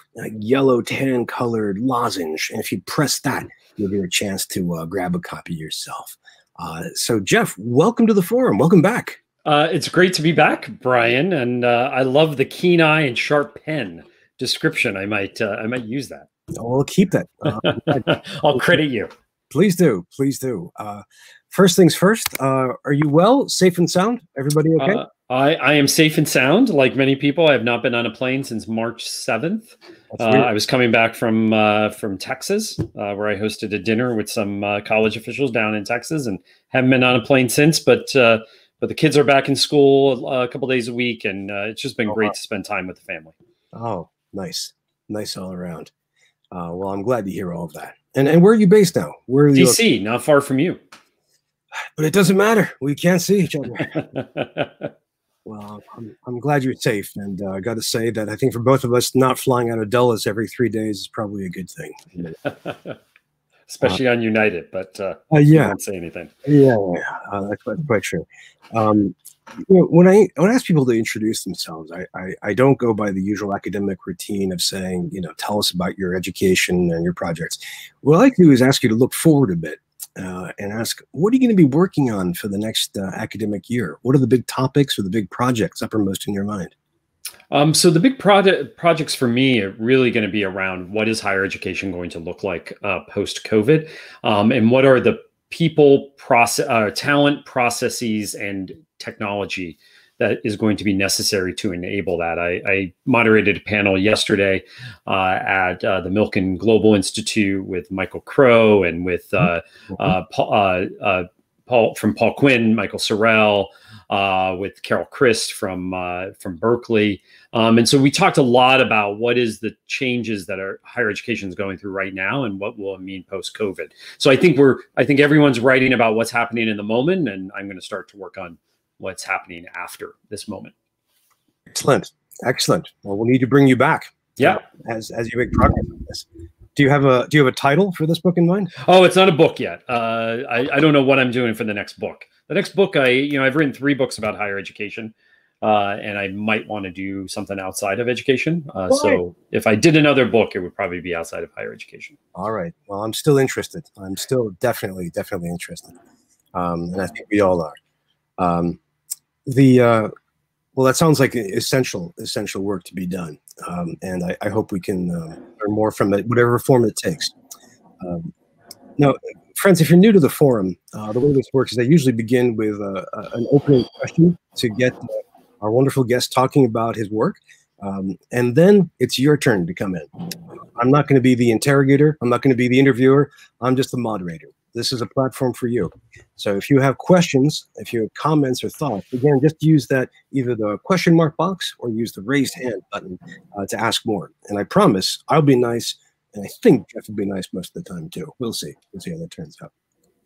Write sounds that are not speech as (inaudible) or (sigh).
uh, yellow tan colored lozenge. And if you press that, you'll get a chance to uh, grab a copy yourself. Uh, so, Jeff, welcome to the forum. Welcome back. Uh, it's great to be back, Bryan. And uh, I love the keen eye and sharp pen description. I might uh, I might use that. We'll keep that. (laughs) I'll credit you. Please do. Please do. First things first, are you well, safe and sound? Everybody okay? I, I am safe and sound. Like many people, I have not been on a plane since March seventh. Uh, I was coming back from uh, from Texas, uh, where I hosted a dinner with some uh, college officials down in Texas, and haven't been on a plane since. But uh, but the kids are back in school uh, a couple days a week, and it's just been oh, great wow. to spend time with the family. Oh, nice, nice all around. well, I'm glad to hear all of that. And and where are you based now? Where are you? DC, not far from you. But it doesn't matter. We can't see each other. (laughs) Well, I'm, I'm glad you're safe. And uh, I got to say that I think for both of us, not flying out of Dulles every three days is probably a good thing. (laughs) Especially uh, on United, but uh, uh yeah, don't say anything. Yeah, yeah uh, that's, quite, quite true. Um, you know, when I when I ask people to introduce themselves, I, I, I don't go by the usual academic routine of saying, you know, tell us about your education and your projects. What I like to do is ask you to look forward a bit uh, and ask, what are you going to be working on for the next uh, academic year? What are the big topics or the big projects uppermost in your mind? Um, so the big project projects for me are really going to be around what is higher education going to look like uh, post COVID, um, and what are the people, process, uh, talent, processes, and technology that is going to be necessary to enable that. I, I moderated a panel yesterday uh, at uh, the Milken Global Institute with Michael Crow and with uh, mm-hmm. uh Paul, uh, uh, Paul, from Paul Quinn, Michael Sorrell, with Carol Christ from from Berkeley. Um, and so we talked a lot about what is the changes that our higher education is going through right now and what will it mean post COVID. So I think we're I think everyone's writing about what's happening in the moment, and I'm going to start to work on what's happening after this moment. Excellent, excellent. Well, we'll need to bring you back. Yeah, uh, as as you make progress on this. Do you have a Do you have a title for this book in mind? Oh, it's not a book yet. Uh, I I don't know what I'm doing for the next book. The next book, I you know I've written three books about higher education. Uh, and I might want to do something outside of education. Uh, so if I did another book, it would probably be outside of higher education. All right. Well, I'm still interested. I'm still definitely, definitely interested. Um, and I think we all are. Um, the uh, well, that sounds like essential essential work to be done, um, and I, I, hope we can uh, learn more from it, whatever form it takes. Um, now, friends, if you're new to the forum, uh, the way this works is I usually begin with uh, an opening question to get uh, our wonderful guest talking about his work. Um, and then it's your turn to come in. I'm not going to be the interrogator. I'm not going to be the interviewer. I'm just the moderator this is a platform for you. So if you have questions, if you have comments or thoughts, again, just use that either the question mark box or use the raised hand button uh, to ask more. And I promise I'll be nice, and I think Jeff will be nice most of the time too. We'll see. We'll see how that turns out.